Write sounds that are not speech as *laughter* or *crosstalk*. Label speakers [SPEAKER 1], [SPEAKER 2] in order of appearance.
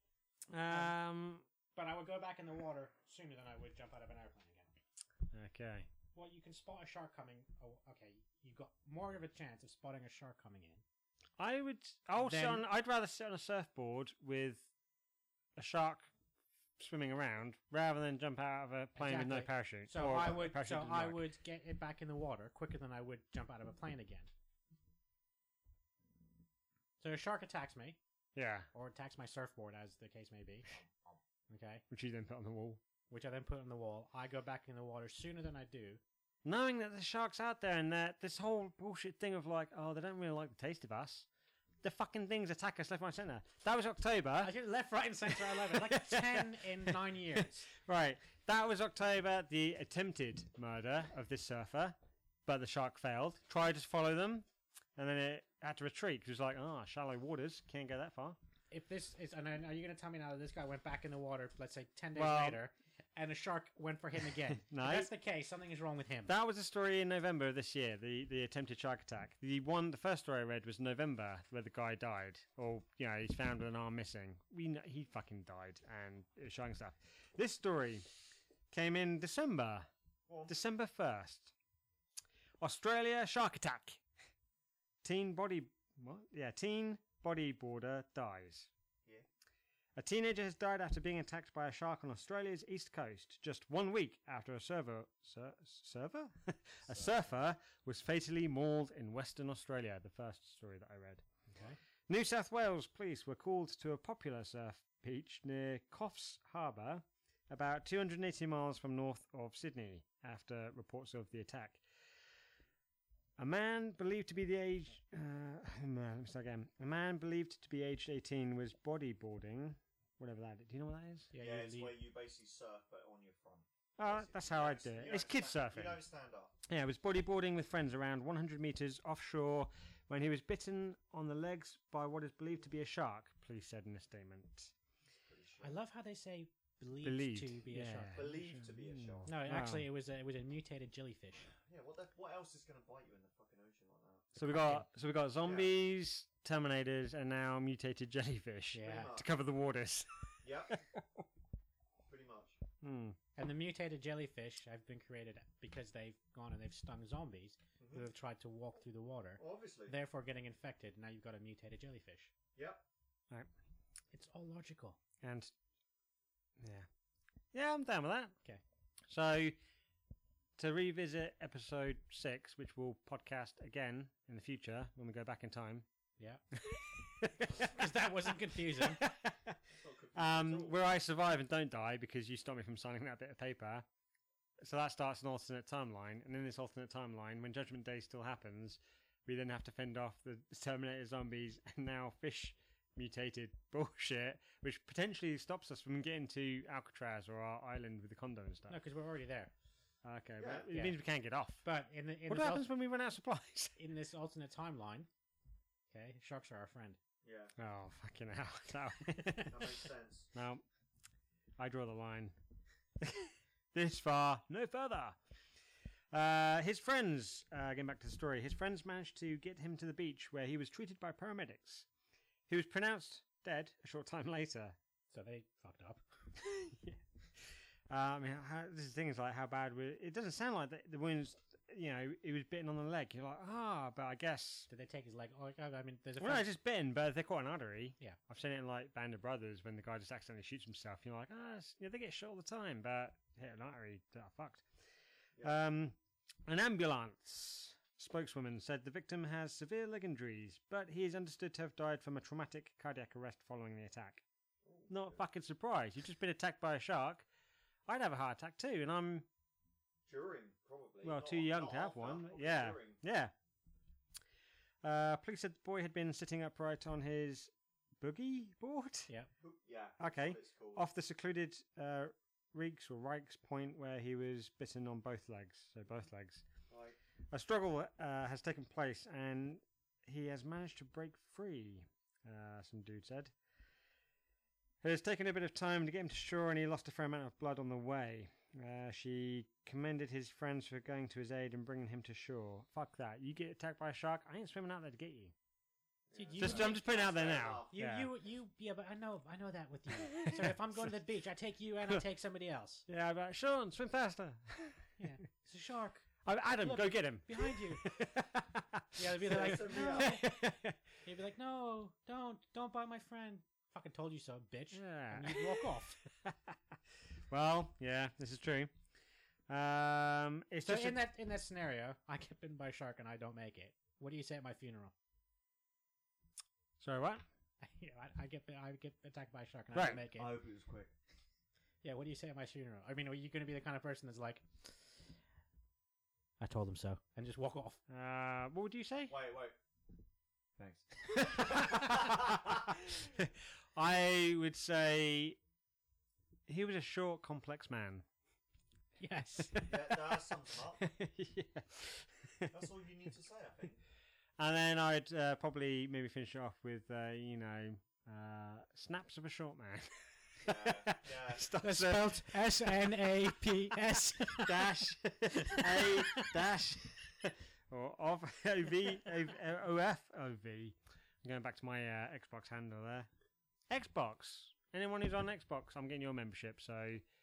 [SPEAKER 1] Um.
[SPEAKER 2] But I would go back in the water sooner than I would jump out of an airplane again.
[SPEAKER 1] Okay.
[SPEAKER 2] Well, you can spot a shark coming. Oh, okay, you've got more of a chance of spotting a shark coming in.
[SPEAKER 1] I would. I'll sit
[SPEAKER 2] Then-
[SPEAKER 1] on, I'd rather sit on a surfboard with a shark swimming around rather than jump out of a plane with no
[SPEAKER 2] Exactly.
[SPEAKER 1] parachute.
[SPEAKER 2] So
[SPEAKER 1] or
[SPEAKER 2] I
[SPEAKER 1] a
[SPEAKER 2] would.
[SPEAKER 1] parachute
[SPEAKER 2] So
[SPEAKER 1] doesn't
[SPEAKER 2] I
[SPEAKER 1] work.
[SPEAKER 2] would get it back in the water quicker than I would jump out of a plane again. So a shark attacks me,
[SPEAKER 1] Yeah,
[SPEAKER 2] or attacks my surfboard, as the case may be. Okay,
[SPEAKER 1] which you then put on the wall,
[SPEAKER 2] which I then put on the wall. I go back in the water sooner than I do.
[SPEAKER 1] knowing that the sharks out there and that this whole bullshit thing of like, oh, they don't really like the taste of us. The fucking things attack us left, right, center. That was October,
[SPEAKER 2] I did left, right, and center. I love
[SPEAKER 1] *laughs*
[SPEAKER 2] it. Like ten in nine years.
[SPEAKER 1] right? That was October. The attempted murder of this surfer, but the shark failed. Tried to follow them, and then it had to retreat 'cause it was like, ah, shallow waters, can't go that far.
[SPEAKER 2] if this is and then are you going to tell me now that this guy went back in the water let's say 10 days
[SPEAKER 1] Well-
[SPEAKER 2] later and a shark went for him
[SPEAKER 1] *laughs*
[SPEAKER 2] again
[SPEAKER 1] No.
[SPEAKER 2] if that's the case something is wrong with him
[SPEAKER 1] That was a story in November of this year. The the attempted shark attack. The one, the first story I read was November, where the guy died, or you know, he's found with an arm missing. We kn- he fucking died, and it was shocking stuff. This story came in December, December first. Australia shark attack. Teen body, what? Yeah, teen bodyboarder dies.
[SPEAKER 3] Yeah.
[SPEAKER 1] A teenager has died after being attacked by a shark on Australia's east coast, just one week after a server, ser, server, *laughs* a surfer was fatally mauled in Western Australia. The first story that I read.
[SPEAKER 2] okay
[SPEAKER 1] New South Wales police were called to a popular surf beach near Coffs Harbour, about 280 miles from north of Sydney, after reports of the attack. A man believed to be the age. Uh, *sighs* no, let me start again. A man believed to be aged 18 was bodyboarding, whatever that. Do you know what that is?
[SPEAKER 2] yeah,
[SPEAKER 3] yeah,
[SPEAKER 2] you
[SPEAKER 3] it's
[SPEAKER 2] leave-
[SPEAKER 3] where you basically surf but on your front.
[SPEAKER 1] Oh,
[SPEAKER 3] basically.
[SPEAKER 1] that's how I
[SPEAKER 3] You
[SPEAKER 1] do
[SPEAKER 3] don't-
[SPEAKER 1] it.
[SPEAKER 3] you
[SPEAKER 1] It's
[SPEAKER 3] don't
[SPEAKER 1] kid
[SPEAKER 3] stand-
[SPEAKER 1] surfing.
[SPEAKER 3] You don't stand up.
[SPEAKER 1] Yeah, he was bodyboarding with friends around 100 metres offshore when he was bitten on the legs by what is believed to be a shark, police said in a statement.
[SPEAKER 3] Pretty
[SPEAKER 2] I love how they say believed,
[SPEAKER 1] Believed,
[SPEAKER 2] to be a
[SPEAKER 1] yeah.
[SPEAKER 2] shark.
[SPEAKER 3] Believed to be a shark.
[SPEAKER 2] No,
[SPEAKER 1] Wow.
[SPEAKER 2] actually, it was a, it was a mutated jellyfish.
[SPEAKER 3] Yeah, what the, what else is gonna bite you in the fucking ocean like that?
[SPEAKER 1] So we got so we got zombies, Terminators, and now mutated jellyfish
[SPEAKER 2] Yeah.
[SPEAKER 1] *laughs* to cover the waters. *laughs*
[SPEAKER 3] *laughs* Yep. Pretty much.
[SPEAKER 1] Hmm.
[SPEAKER 2] And the mutated jellyfish have been created because they've gone and they've stung zombies who
[SPEAKER 3] Mhm.
[SPEAKER 2] have tried to walk through the water,
[SPEAKER 3] Obviously.
[SPEAKER 2] therefore getting infected. Now you've got a mutated jellyfish.
[SPEAKER 3] Yep.
[SPEAKER 2] It's all logical.
[SPEAKER 1] And yeah, yeah, I'm down with that.
[SPEAKER 2] 'Kay.
[SPEAKER 1] So to revisit episode six, which we'll podcast again in the future when we go back in
[SPEAKER 2] *laughs*
[SPEAKER 1] time.
[SPEAKER 2] Yeah. Because that
[SPEAKER 1] *laughs*
[SPEAKER 2] wasn't confusing.
[SPEAKER 3] It's not confusing at
[SPEAKER 1] um,
[SPEAKER 3] all.
[SPEAKER 1] where I survive and don't die because you stopped me from signing that bit of paper. So that starts an alternate timeline, and in this alternate timeline, when Judgment Day still happens, we then have to fend off the *laughs* Terminator zombies and now fish mutated *laughs* bullshit, which potentially stops us from getting to Alcatraz or our island with the condo and stuff.
[SPEAKER 2] no, because we're already there.
[SPEAKER 1] Okay,
[SPEAKER 3] Yeah.
[SPEAKER 1] but it
[SPEAKER 2] Yeah.
[SPEAKER 1] means we can't get off.
[SPEAKER 2] But in, the, in,
[SPEAKER 1] what
[SPEAKER 2] this,
[SPEAKER 1] happens
[SPEAKER 2] al-
[SPEAKER 1] when we run out of supplies? *laughs*
[SPEAKER 2] in this alternate timeline, okay, sharks are our friend.
[SPEAKER 3] Yeah,
[SPEAKER 1] Oh fucking hell! *laughs* That-
[SPEAKER 3] that makes sense.
[SPEAKER 1] Now, I draw the line. *laughs* this far, no further. Uh, his friends, uh, getting back to the story, his friends managed to get him to the beach where he was treated by paramedics. He was pronounced dead a short time later. *laughs*
[SPEAKER 2] So they fucked up.
[SPEAKER 1] Uh, I mean, how, this is the thing is like how bad. were it doesn't sound like the, the wounds. You know, he was bitten on the leg. You're like, ah, but I guess.
[SPEAKER 2] Did they take his leg? Oh, God, I mean, there's a.
[SPEAKER 1] Well, no,
[SPEAKER 2] friend-
[SPEAKER 1] it's just bitten, but they're caught an artery.
[SPEAKER 2] Yeah.
[SPEAKER 1] I've seen it in like Band of Brothers when the guy just accidentally shoots himself. You're like, ah, it's- you know, they get shot all the time, but hit an artery, they are fucked. Um, an ambulance spokeswoman said the victim has severe leg injuries, but he is understood to have died from a traumatic cardiac arrest following the attack. *laughs* Not fucking surprised. You've just been attacked by a shark. I'd have a heart attack too, and I'm
[SPEAKER 3] During, probably.
[SPEAKER 1] well,
[SPEAKER 3] Not
[SPEAKER 1] too
[SPEAKER 3] af-
[SPEAKER 1] young
[SPEAKER 3] not
[SPEAKER 1] to have
[SPEAKER 3] after,
[SPEAKER 1] one.
[SPEAKER 3] probably
[SPEAKER 1] Yeah,
[SPEAKER 3] during.
[SPEAKER 1] yeah. Uh, police said the boy had been sitting upright on his boogie board
[SPEAKER 3] Who- Yeah. that's
[SPEAKER 1] Okay.
[SPEAKER 3] what it's called.
[SPEAKER 1] off the secluded uh, Reeks or Reich's point where he was bitten on both legs. So both legs.
[SPEAKER 3] Like,
[SPEAKER 1] A struggle uh, has taken place, and he has managed to break free. Uh, some dude said. It has taken a bit of time to get him to shore, and he lost a fair amount of blood on the way. Uh, she commended his friends for going to his aid and bringing him to shore. Fuck that! You get attacked by a shark, I ain't swimming out there to get you.
[SPEAKER 2] Did
[SPEAKER 3] yeah.
[SPEAKER 2] you-
[SPEAKER 1] Just, I'm just putting it out there
[SPEAKER 3] Fair
[SPEAKER 1] now.
[SPEAKER 3] enough.
[SPEAKER 2] You,
[SPEAKER 1] yeah.
[SPEAKER 2] you, you, yeah, but I know, I know that with you.
[SPEAKER 1] *laughs*
[SPEAKER 2] so if I'm going to the beach, I take you and I take somebody else.
[SPEAKER 1] yeah, but Sean, swim faster. *laughs*
[SPEAKER 2] Yeah, it's a shark
[SPEAKER 1] Oh, Adam,
[SPEAKER 2] Look,
[SPEAKER 1] go get him.
[SPEAKER 2] behind *laughs* you. Yeah, they'd be like,
[SPEAKER 3] Somebody
[SPEAKER 2] no.
[SPEAKER 3] else.
[SPEAKER 2] *laughs* He'd be like, no, don't, don't buy my friend. Fucking told you so, bitch.
[SPEAKER 1] Yeah.
[SPEAKER 2] And you'd walk off.
[SPEAKER 1] well, yeah, this is true. Um, it's
[SPEAKER 2] *laughs* So
[SPEAKER 1] just a-
[SPEAKER 2] in that in that scenario, I get bitten by a shark and I don't make it. What do you say at my funeral? *laughs*
[SPEAKER 1] sorry, what?
[SPEAKER 2] You know, I, I get bit- I get attacked by a shark and I
[SPEAKER 1] Right.
[SPEAKER 2] don't make it.
[SPEAKER 3] I hope it was quick.
[SPEAKER 2] yeah, what do you say at my funeral? I mean, are you going to be the kind of person that's like, I told him so, and just walk off? *laughs*
[SPEAKER 1] Uh, what would you say?
[SPEAKER 3] Wait, wait. Thanks.
[SPEAKER 1] *laughs*
[SPEAKER 3] *laughs*
[SPEAKER 1] I would say he was a short, complex man. *laughs*
[SPEAKER 2] *laughs* Yes.
[SPEAKER 3] That, that sums up.
[SPEAKER 1] yeah.
[SPEAKER 3] That's all you need to say, I think.
[SPEAKER 1] *laughs* And then I'd uh, probably maybe finish it off with, uh, you know, uh, snaps of a short man. *laughs*
[SPEAKER 3] Yeah, yeah.
[SPEAKER 1] Stuff
[SPEAKER 2] That's
[SPEAKER 1] that-
[SPEAKER 2] spelled S N A P S.
[SPEAKER 3] *laughs*
[SPEAKER 1] dash a dash or of o v o f o v. I'm going back to my uh, Xbox handle there. Xbox. Anyone who's on Xbox, I'm getting your membership, so